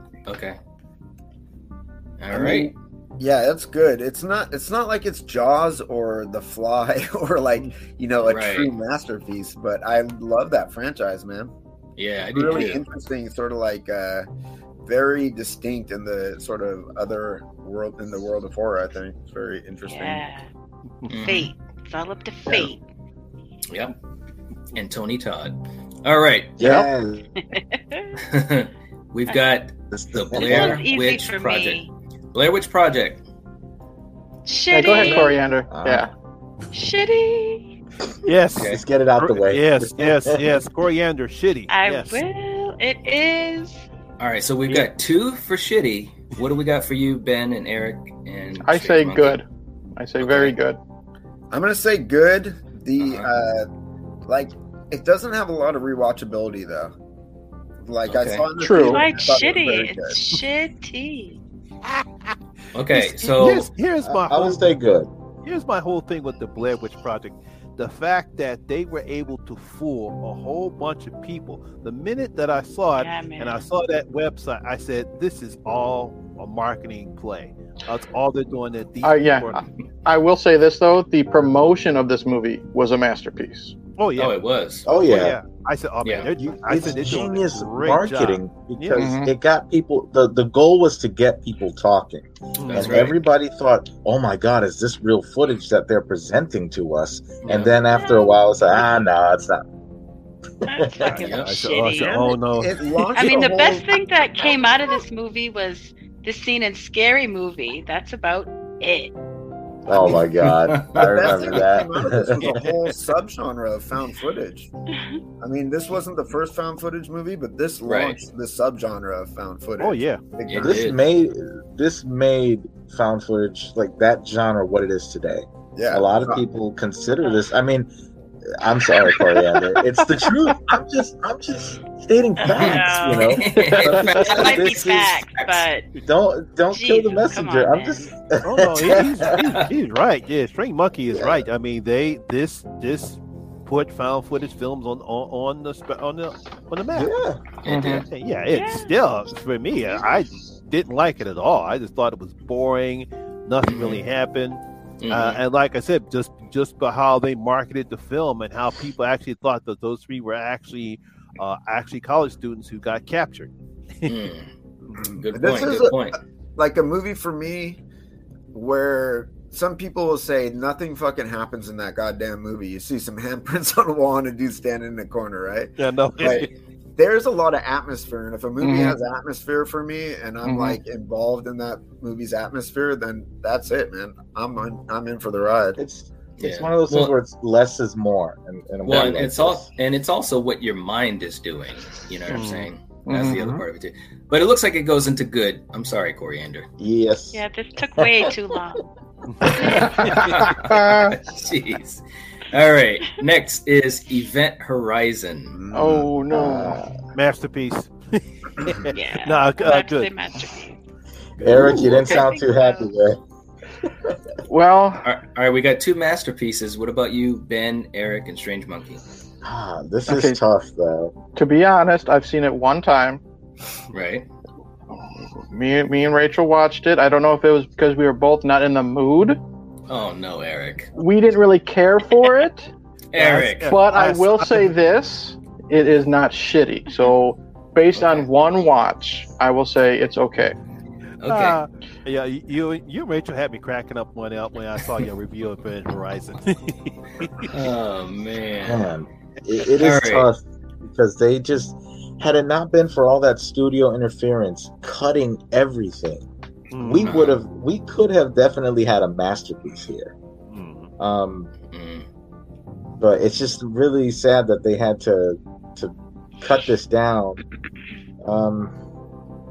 Okay. All I right. Yeah, it's good. It's not it's not like it's Jaws or The Fly or like, you know, a Right. true masterpiece, but I love that franchise, man. Yeah, I do Really too. interesting, sort of like uh very distinct in the sort of other world in the world of horror, I think. It's very interesting. Yeah, Mhm. fate. It's all up to fate. Yep. And Tony Todd. All right. Yeah. We've got the This Blair one's easy Witch for Project. me. Blair Witch Project. Shitty. Yeah, go ahead, Coriander. Uh, yeah. Shitty. Yes. Just get it out the way. Yes, yes, yes. Coriander, shitty. I yes. will. It is. All right, so we've got two for shitty. What do we got for you, Ben and Eric? And I Straight say Monkey? good. I say very good. I'm gonna say good. The Uh-huh. uh like it doesn't have a lot of rewatchability though. Like I Okay. saw in the True. theater, I Why thought it was very shitty? good. It's shitty. Okay, so here's, here's my I, I whole would say good. here's my whole thing with the Blair Witch Project. The fact that they were able to fool a whole bunch of people. The minute that I saw it Yeah, man. and I saw that website, I said, "This is all a marketing play. That's all they're doing." At the Uh, yeah. I will say this though: the promotion of this movie was a masterpiece. Oh yeah. oh, it was. Oh Oh, yeah. yeah. I said, "Oh man, Yeah. they're, You- I it's said they're doing a genius great marketing because Mm-hmm. Mhm. it got people. the The goal was to get people talking, job." That's and right. everybody thought, "Oh my God, is this real footage that they're presenting to us?" Yeah. And then after a while, it's like, "Ah, no, it's not." That's fucking Yeah, I said, oh, I shitty. said, "Oh, no." It launched I mean, a the whole- best thing that came out of this movie was this scene in Scary Movie. That's about it. Oh my God, I The best thing remember that came out of this was that. a whole subgenre of found footage. I mean, this wasn't the first found footage movie, but this Right. launched the subgenre of found footage. Oh yeah. Big It time. this did. made this made found footage like that genre what it is today. yeah. a lot of people consider this. I mean, I'm sorry, Coriander. it's the truth. I'm just, I'm just stating facts. No. You know, that might be This is- facts, but Don't, don't kill the Jesus, come messenger. on, I'm man. just. Oh no, he's, he's, he's right. Yeah, String Monkey is right. I mean, they this this put found footage films on on, on the spe- on the on the map. Yeah. Mhm. And Yeah, it's still for me. I didn't like it at all. I just thought it was boring. Nothing really happened. Mm, Uh, and like I said, just just by how they marketed the film and how people actually thought that those three were actually uh, actually college students who got captured. Mm. Good This point. is Good a- point. like a movie for me where some people will say nothing fucking happens in that goddamn movie. You see some handprints on a wall and a dude standing in the corner, right? Yeah, no, Like there's a lot of atmosphere, and if a movie Mhm. has atmosphere for me, and I'm Mhm. like involved in that movie's atmosphere, then that's it, man. I'm I'm, I'm in for the ride. It's, it's Yeah. one of those things Well- where it's less is more. And, and Well, and it's all, and it's also what your mind is doing. You know what I'm Hmm. Mhm. saying? That's the other Mm-hmm. part of it too. But it looks like it goes into good. I'm sorry, Coriander. Yes. yeah, this took way too long. Jeez. All right. Next is Event Horizon. Mm, Oh no. Uh, Masterpiece. Yeah, No, uh, I'm about to good. say masterpiece. Eric, you didn't okay. sound too happy there. Well, All right, all right, we got two masterpieces. What about you, Ben, Eric, and Strange Monkey? Ah, this Okay. is tough, though. to be honest, I've seen it one time. Right? Me, me and Rachel watched it. I don't know if it was because we were both not in the mood. Oh no, Eric. We didn't really care for it. Eric. Yeah, But I I- will say this: it is not shitty. So, based on one watch, I will say it's okay. Okay. Ah, yeah, you you and Rachel had me cracking up when I, when I saw your review of Event Horizon. oh man. Man, it, it is Alright. tough because they just had it not been for all that studio interference, cutting everything, we Mhm. would have, we could have definitely had a masterpiece here. Mm. Um, Mm. but it's just really sad that they had to to cut this down. Um,